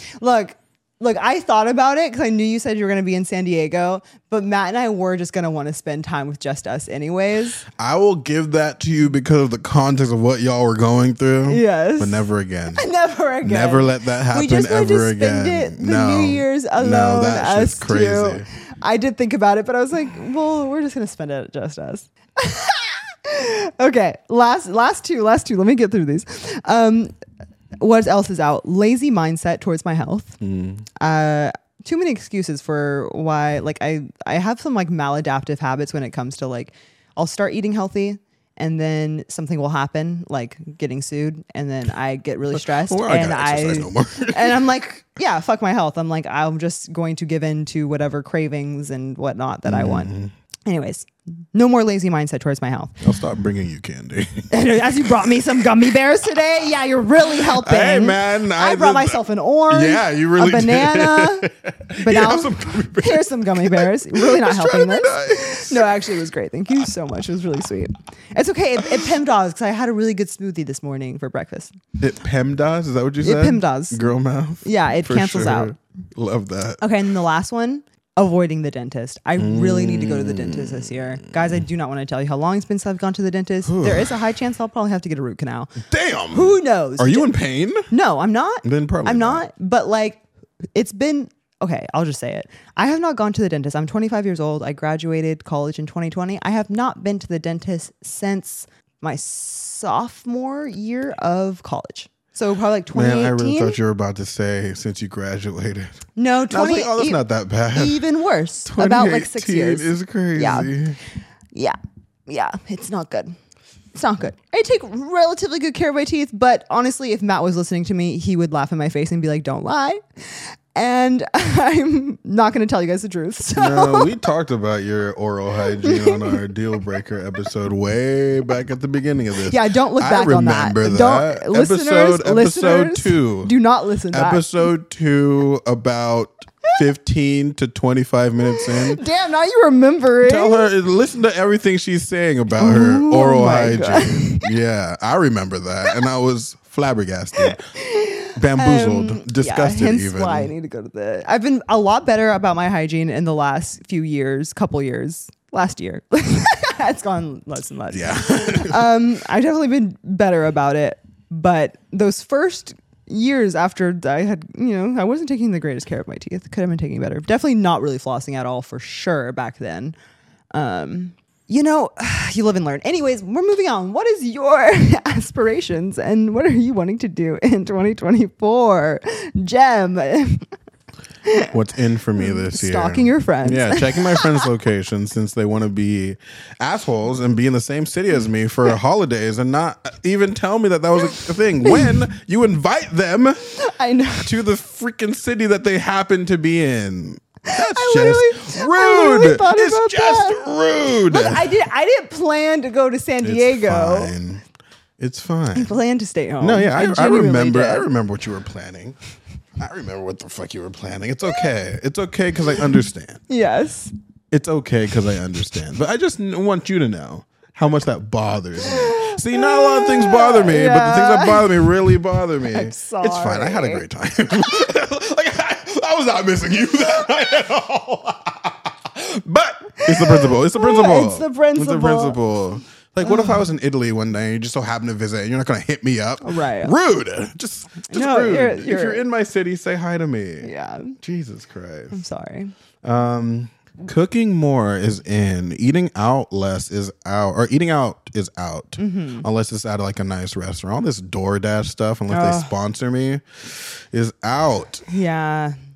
Look, look, I thought about it because I knew you said you were gonna be in San Diego, but Matt and I were just gonna want to spend time with just us, anyways. I will give that to you because of the context of what y'all were going through. Yes. but never again. Never again. Never let that happen We just wanted ever to again. spend it the no, New Year's alone. no, that us shit's crazy. Two. I did think about it, but I was like, well, we're just gonna spend it at just us. okay, last last two, last two. Let me get through these. Um, what else is out? Lazy mindset towards my health. Uh, too many excuses for why. Like I, I have some like maladaptive habits when it comes to like, I'll start eating healthy. And then something will happen, like getting sued, and then I get really stressed, Well, I and gotta exercise no more. and I'm like, yeah, fuck my health. I'm like, I'm just going to give in to whatever cravings and whatnot that I Mm-hmm. want. Anyways, no more lazy mindset towards my health. I'll stop bringing you candy. And as you brought me some gummy bears today, yeah, you're really helping. Hey, man, I, I brought did- myself an orange. Yeah, you really a banana. But You now have some gummy bears. here's some gummy bears. Really not helping trying to this. be nice. No, actually, it was great. Thank you so much. It was really sweet. It's okay. It, it PEMDAS because I had a really good smoothie this morning for breakfast. it PEMDAS? Is that what you said? PEMDAS. Girl mouth. Yeah, it For cancels sure. out. Uh, Love that. Okay, and then the last one, avoiding the dentist. I really need to go to the dentist this year. Mm. Guys, I do not want to tell you how long it's been since I've gone to the dentist. There is a high chance I'll probably have to get a root canal. Damn. Who knows? Are you in pain? No, I'm not. Then probably I'm not, but like it's been okay, I'll just say it. I have not gone to the dentist. I'm 25 years old. I graduated college in 2020. I have not been to the dentist since my sophomore year of college. So probably like Man, 2018. I really thought you were about to say since you graduated. no, I was 20 like, oh, that's not that bad. even worse. About like six 2018 years. is crazy. Yeah. Yeah. Yeah. It's not good. It's not good. I take relatively good care of my teeth, but honestly, if Matt was listening to me, he would laugh in my face and be like, don't lie. And I'm not going to tell you guys the truth. So No, we talked about your oral hygiene on our deal breaker episode way back at the beginning of this. yeah, don't look I back on that. remember Don't listeners, episode listeners, episode two. Do not listen to that. episode two about 15 to 25 minutes in Damn, now you remember it. tell her listen to everything she's saying about her oral Oh my hygiene yeah i remember that and i was flabbergasted bamboozled disgusted Um, hence even why I need to go to the. I've been a lot better about my hygiene in the last few years, couple years, last year. it's gone less and less. yeah Um, I've definitely been better about it, but those first years after I had, you know, I wasn't taking the greatest care of my teeth. Could have been taking better. Definitely not really flossing at all for sure back then. Um, you know, you live and learn. Anyways, we're moving on. What is your aspirations and what are you wanting to do in 2024? Gem, what's in for me this year stalking your friends. yeah, checking my friends' location since they want to be assholes and be in the same city as me for holidays and not even tell me that that was a thing. When you invite them I know. to the freaking city that they happen to be in. That's just literally- I literally rude. thought about It's just rude. Look, I did. I didn't plan to go to San It's Diego. fine. It's fine. Plan to stay home. No, yeah, I, I, genuinely remember. did. I remember what you were planning. I remember what the fuck you were planning. It's okay. It's okay because I understand. Yes. It's okay because I understand. But I just n- want you to know how much that bothers me. See, not a lot of things bother me, but the things that bother me really bother me. It's fine. I had a sorry. great time. like I, I was not missing you that night at all. but it's the principle. It's the principle. It's the It's the principle. principle. Like, what if I was in Italy one day and you just so happened to visit and you're not going to hit me up? Right. Rude. Just, just No, rude. you're- if you're you're- in my city, say hi to me. Yeah. Jesus Christ. I'm sorry. Um, cooking more is in. Eating out less is out, or eating out is out, Mm-hmm. unless it's at like a nice restaurant. All this DoorDash stuff, unless they sponsor me, is out. Yeah.